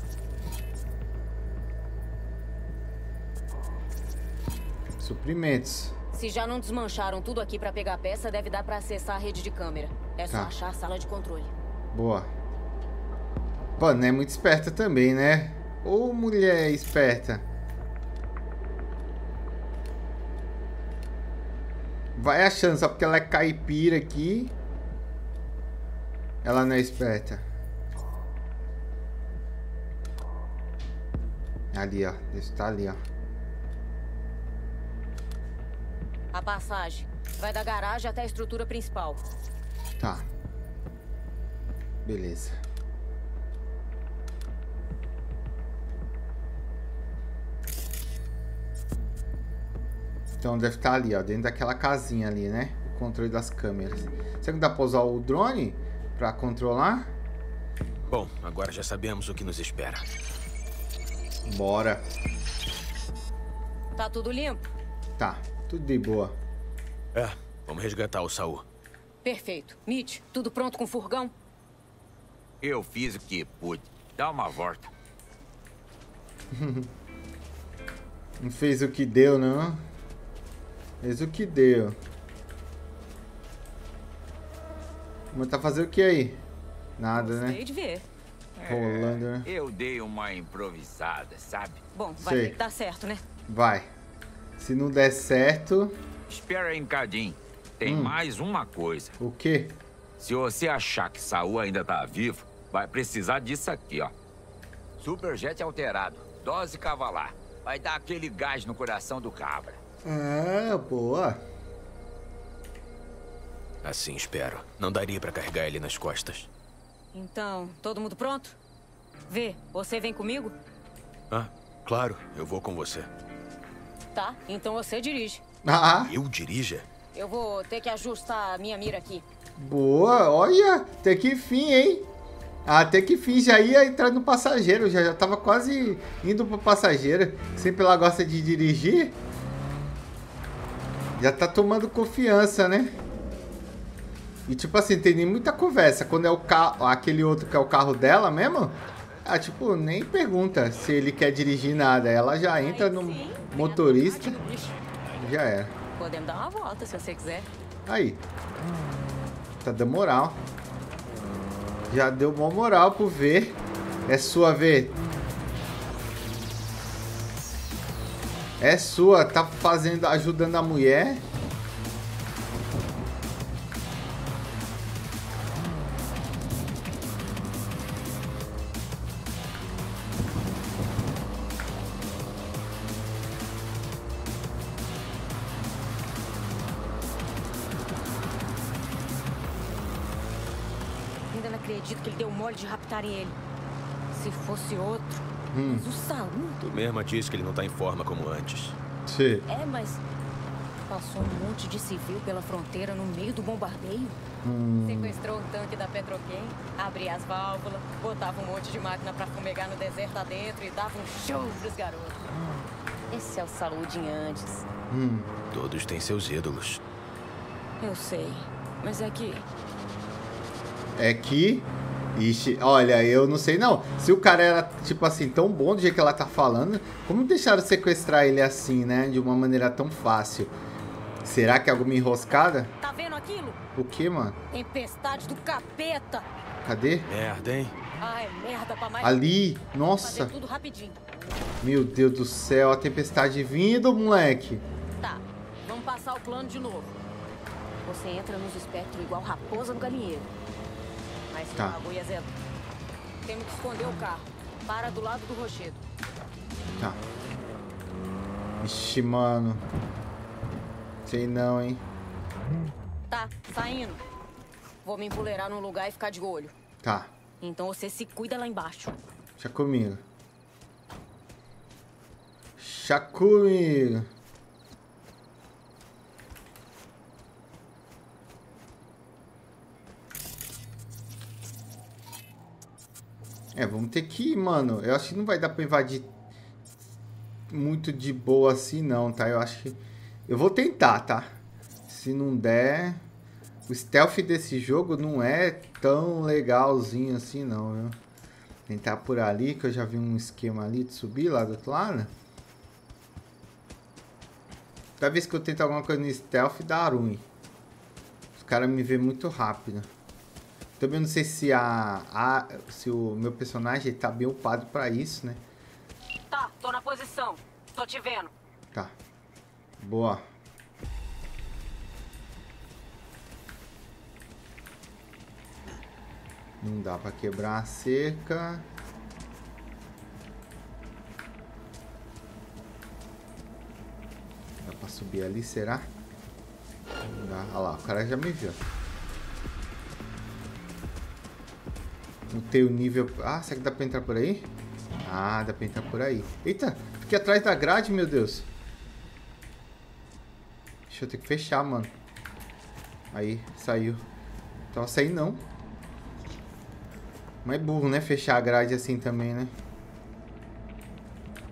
Suprimentos. Se já não desmancharam tudo aqui pra pegar a peça, deve dar pra acessar a rede de câmera. É só Tá. achar a sala de controle. Boa. Pô, não é muito esperta também, né? Ou mulher esperta. Vai achando, só porque ela é caipira aqui. Ela não é esperta. Ali, ó. Deixa tá ali, ó. A passagem vai da garagem até a estrutura principal. Tá. Beleza. Então deve estar ali, ó, dentro daquela casinha ali, né? O controle das câmeras. Será que dá pra usar o drone pra controlar? Bom, agora já sabemos o que nos espera. Bora. Tá tudo limpo? Tá, tudo de boa. É, vamos resgatar o Saul. Perfeito. Mitch, tudo pronto com o furgão? Eu fiz o que pude. Dá uma volta. Não fez o que deu, não? Fez o que deu. Mas tá fazendo o que aí? Nada, Gostei né? de ver. Rolando, né? Eu dei uma improvisada, sabe? Bom, vai Sei. ter que dar certo, né? Vai. Se não der certo, Espera aí um cadinho. Tem Hum. mais uma coisa. o quê? Se você achar que Saul ainda tá vivo, vai precisar disso aqui, ó. Superjet alterado. Dose cavalar. Vai dar aquele gás no coração do cabra. Ah, boa. Assim espero. Não daria pra carregar ele nas costas. Então, todo mundo pronto? Vê, você vem comigo? Ah, claro, eu vou com você. Tá, então você dirige. Ah, Eu dirija? Eu vou ter que ajustar a minha mira aqui. boa. Olha, até que fim, hein? Até que fim já ia entrar no passageiro. Já, já tava quase indo pro passageiro. Sempre ela gosta de dirigir. Já tá tomando confiança, né? E tipo assim, tem nem muita conversa. Quando é o carro, aquele outro que é o carro dela mesmo, ah, tipo, nem pergunta se ele quer dirigir nada. Ela já entra no motorista, já era. Podemos dar uma volta se você quiser. Aí. Tá dando moral. Já deu uma moral pro ver. É sua ver. É sua, tá fazendo, ajudando a mulher. Raptarem ele. Se fosse outro. Hum. Mas o Saul. Tu mesma disse que ele não tá em forma como antes. Sim. É, mas. Passou um monte de civil pela fronteira no meio do bombardeio. Hum. Sequestrou o tanque da Petroquem, abria as válvulas, botava um monte de máquina pra fumegar no deserto adentro e dava um show pros garotos. Esse é o saúde em antes. Hum. Todos têm seus ídolos. Eu sei, mas é que É que. Ixi, olha, eu não sei não. Se o cara era, tipo assim, tão bom do jeito que ela tá falando, como deixaram sequestrar ele assim, né? De uma maneira tão fácil? Será que é alguma enroscada? Tá vendo aquilo? O que, mano? Tempestade do capeta! Cadê? Merda, hein? Ah, é merda pra mais. Ali! Fazer Nossa! tudo rapidinho. Meu Deus do céu, a tempestade vindo, moleque! Tá, vamos passar o plano de novo. Você entra nos espectros igual raposa no galinheiro. Mas Tá. tá. é zero. Temos que esconder o carro. Para do lado do rochedo. Tá. Ixi, mano. Sei não, hein? Tá, saindo. Vou me empoleirar num lugar e ficar de olho. Tá. Então você se cuida lá embaixo. Deixa comigo. Deixa comigo. É, vamos ter que ir, mano. Eu acho que não vai dar pra invadir muito de boa assim, não, tá? Eu acho que... Eu vou tentar, tá? Se não der... O stealth desse jogo não é tão legalzinho assim, não, viu? Tentar por ali, que eu já vi um esquema ali de subir lá do outro lado. Toda vez que eu tento alguma coisa no stealth, dá ruim. Os caras me vê muito rápido. Também não sei se a, a se o meu personagem tá bem upado pra isso, né? Tá, tô na posição. Tô te vendo. Tá. Boa. Não dá pra quebrar a cerca. Dá pra subir ali, será? Não dá. Olha lá, o cara já me viu. Não tem o nível... Ah, será que dá pra entrar por aí? Ah, dá pra entrar por aí. Eita, fiquei atrás da grade, meu Deus. Deixa eu ter que fechar, mano. Aí, saiu. Tava saindo não. Mas é burro, né? Fechar a grade assim também, né?